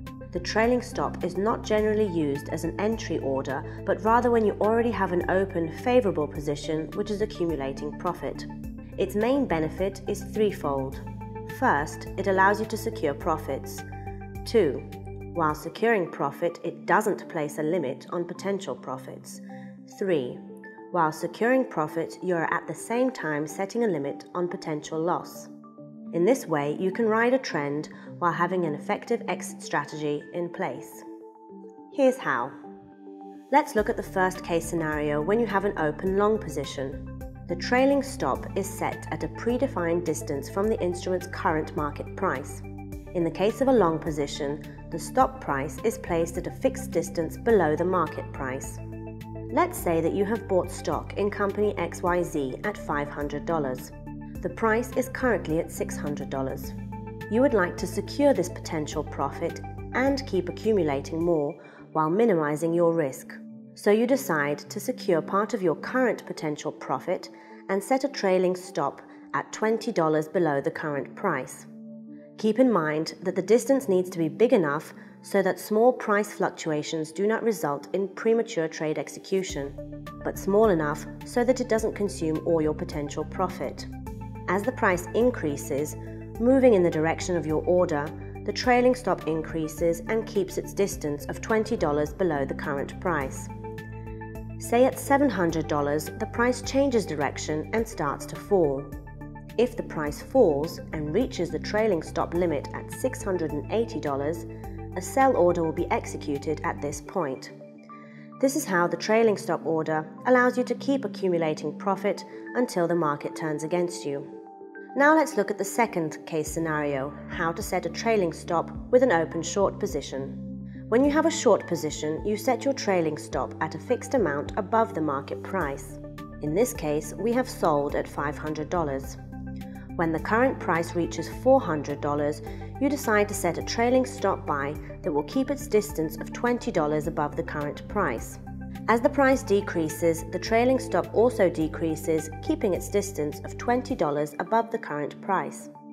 The trailing stop is not generally used as an entry order, but rather when you already have an open, favorable position which is accumulating profit. Its main benefit is threefold. First, it allows you to secure profits. Two, while securing profit, it doesn't place a limit on potential profits. Three, while securing profit, you are at the same time setting a limit on potential loss. In this way, you can ride a trend while having an effective exit strategy in place. Here's how. Let's look at the first case scenario when you have an open long position. The trailing stop is set at a predefined distance from the instrument's current market price. In the case of a long position, the stop price is placed at a fixed distance below the market price. Let's say that you have bought stock in company XYZ at $500. The price is currently at $600. You would like to secure this potential profit and keep accumulating more while minimizing your risk. So you decide to secure part of your current potential profit and set a trailing stop at $20 below the current price. Keep in mind that the distance needs to be big enough so that small price fluctuations do not result in premature trade execution, but small enough so that it doesn't consume all your potential profit. As the price increases, moving in the direction of your order, the trailing stop increases and keeps its distance of $20 below the current price. Say at $700, the price changes direction and starts to fall. If the price falls and reaches the trailing stop limit at $680, a sell order will be executed at this point. This is how the trailing stop order allows you to keep accumulating profit until the market turns against you. Now let's look at the second case scenario, how to set a trailing stop with an open short position. When you have a short position, you set your trailing stop at a fixed amount above the market price. In this case, we have sold at $500. When the current price reaches $400, you decide to set a trailing stop buy that will keep its distance of $20 above the current price. As the price decreases, the trailing stop also decreases, keeping its distance of $20 above the current price.